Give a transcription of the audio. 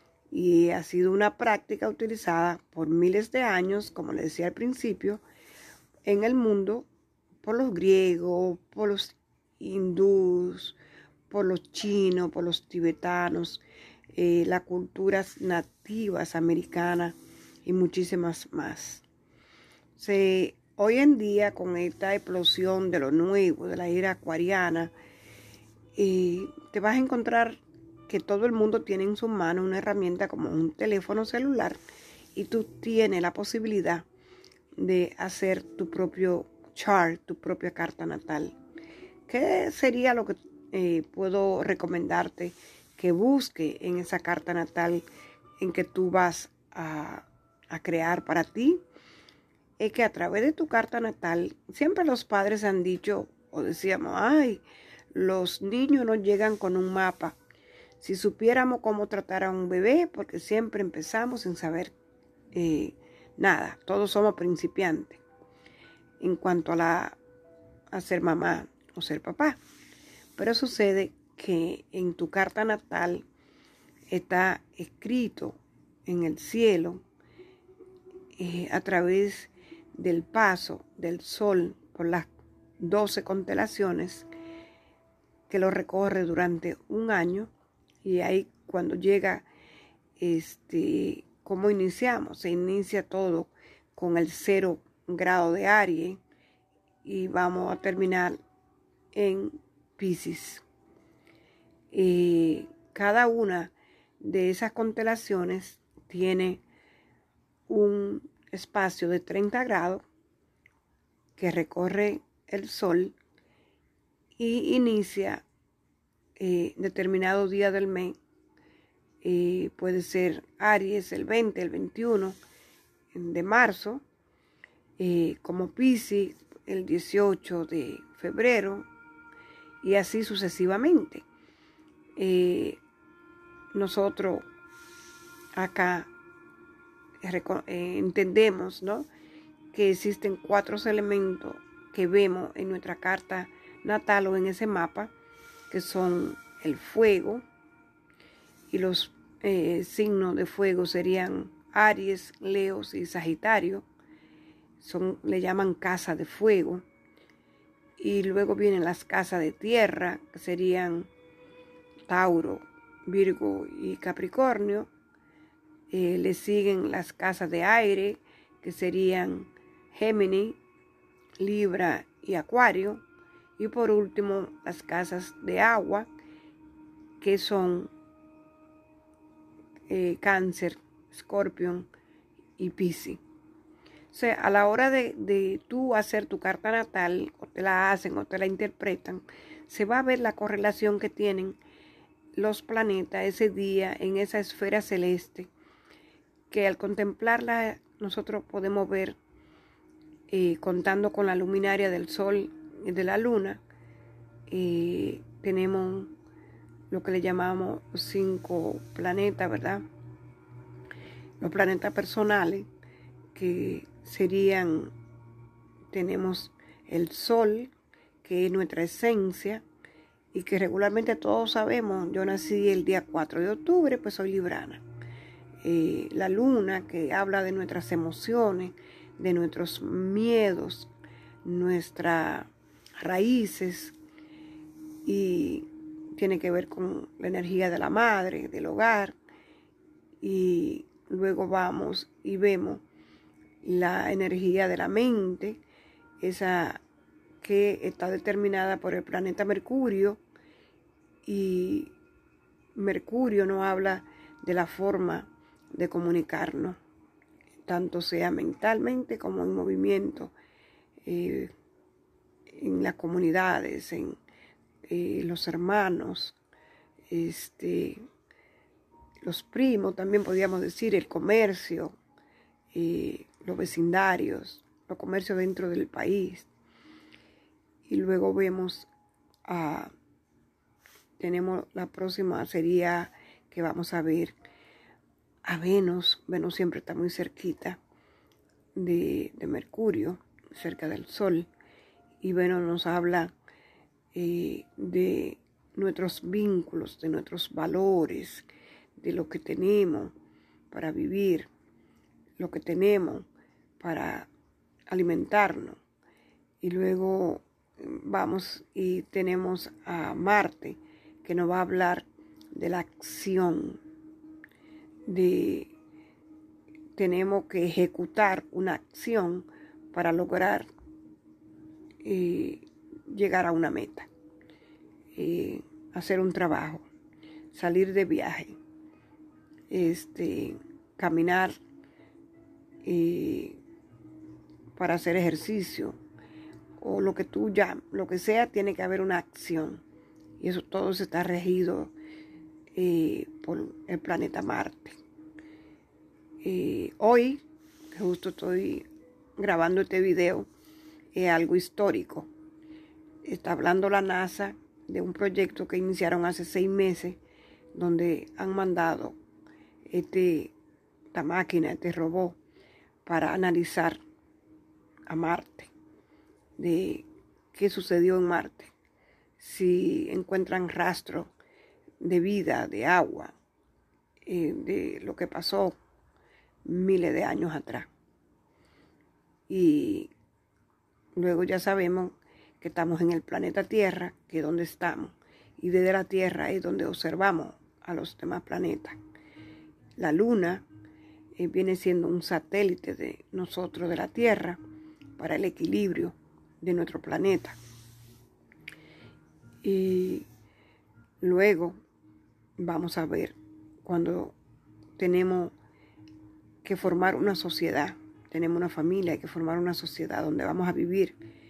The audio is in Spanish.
Y ha sido una práctica utilizada por miles de años, como le decía al principio, en el mundo por los griegos, por los hindús, por los chinos, por los tibetanos, eh, las culturas nativas americanas y muchísimas más. Hoy en día, con esta explosión de lo nuevo, de la era acuariana, eh, te vas a encontrar que todo el mundo tiene en su mano una herramienta como un teléfono celular y tú tienes la posibilidad de hacer tu propio chart, tu propia carta natal. ¿Qué sería lo que eh, puedo recomendarte que busque en esa carta natal en que tú vas a, a crear para ti? Es que a través de tu carta natal, siempre los padres han dicho o decíamos, ay, los niños no llegan con un mapa. Si supiéramos cómo tratar a un bebé, porque siempre empezamos sin saber eh, nada, todos somos principiantes en cuanto a, la, a ser mamá o ser papá. Pero sucede que en tu carta natal está escrito en el cielo eh, a través del paso del sol por las doce constelaciones que lo recorre durante un año y ahí cuando llega este cómo iniciamos se inicia todo con el cero grado de Aries y vamos a terminar en Pisces. Y cada una de esas constelaciones tiene un espacio de 30 grados que recorre el Sol y inicia eh, determinado día del mes. Eh, puede ser Aries el 20, el 21 de marzo eh, como Pisces el 18 de febrero y así sucesivamente. Nosotros acá entendemos ¿no? que existen cuatro elementos que vemos en nuestra carta natal o en ese mapa, que son el fuego, y los signos de fuego serían Aries, Leos y Sagitario son, le llaman casa de fuego. Y luego vienen las casas de tierra, que serían Tauro, Virgo y Capricornio. Eh, le siguen las casas de aire, que serían Géminis, Libra y Acuario. Y por último, las casas de agua, que son eh, Cáncer, Escorpión y Piscis. O sea, a la hora de, tú hacer tu carta natal, o te la hacen o te la interpretan, se va a ver la correlación que tienen los planetas ese día en esa esfera celeste, que al contemplarla nosotros podemos ver, eh, contando con la luminaria del Sol y de la Luna, eh, tenemos lo que le llamamos cinco planetas, ¿verdad? Los planetas personales que serían, tenemos el sol, que es nuestra esencia, y que regularmente todos sabemos, yo nací el día 4 de octubre, pues soy librana. Eh, la luna, que habla de nuestras emociones, de nuestros miedos, nuestra raíces y tiene que ver con la energía de la madre, del hogar. Y luego vamos y vemos la energía de la mente, esa que está determinada por el planeta Mercurio y Mercurio no habla de la forma de comunicarnos, tanto sea mentalmente como en movimiento, eh, en las comunidades, en eh, los hermanos, este, los primos, también podríamos decir, el comercio, eh, los vecindarios, los comercios dentro del país. Y luego vemos a, tenemos la próxima sería que vamos a ver a Venus. Venus siempre está muy cerquita de, Mercurio, cerca del Sol. Y Venus nos habla eh, de nuestros vínculos, de nuestros valores, de lo que tenemos para vivir, lo que tenemos para alimentarnos. Y luego mm, vamos y tenemos a Marte, que nos va a hablar de la acción, de tenemos que ejecutar una acción para lograr eh, llegar a una meta, eh, hacer un trabajo, salir de viaje, este, caminar eh, para hacer ejercicio o lo que tú ya, lo que sea, tiene que haber una acción. Y eso todo se está regido eh, por el planeta Marte. hoy, justo estoy grabando este video, es algo histórico está hablando la NASA de un proyecto que iniciaron hace seis meses, donde han mandado este, esta máquina, este robot, para analizar a Marte, de qué sucedió en Marte, si encuentran rastro de vida, de agua, eh, de lo que pasó miles de años atrás. Y luego ya sabemos que estamos en el planeta Tierra, que es donde estamos, y desde la Tierra es donde observamos a los demás planetas. La Luna eh, viene siendo un satélite de nosotros, de la Tierra, para el equilibrio de nuestro planeta. Y luego vamos a ver cuando tenemos que formar una sociedad, tenemos una familia, hay que formar una sociedad donde vamos a vivir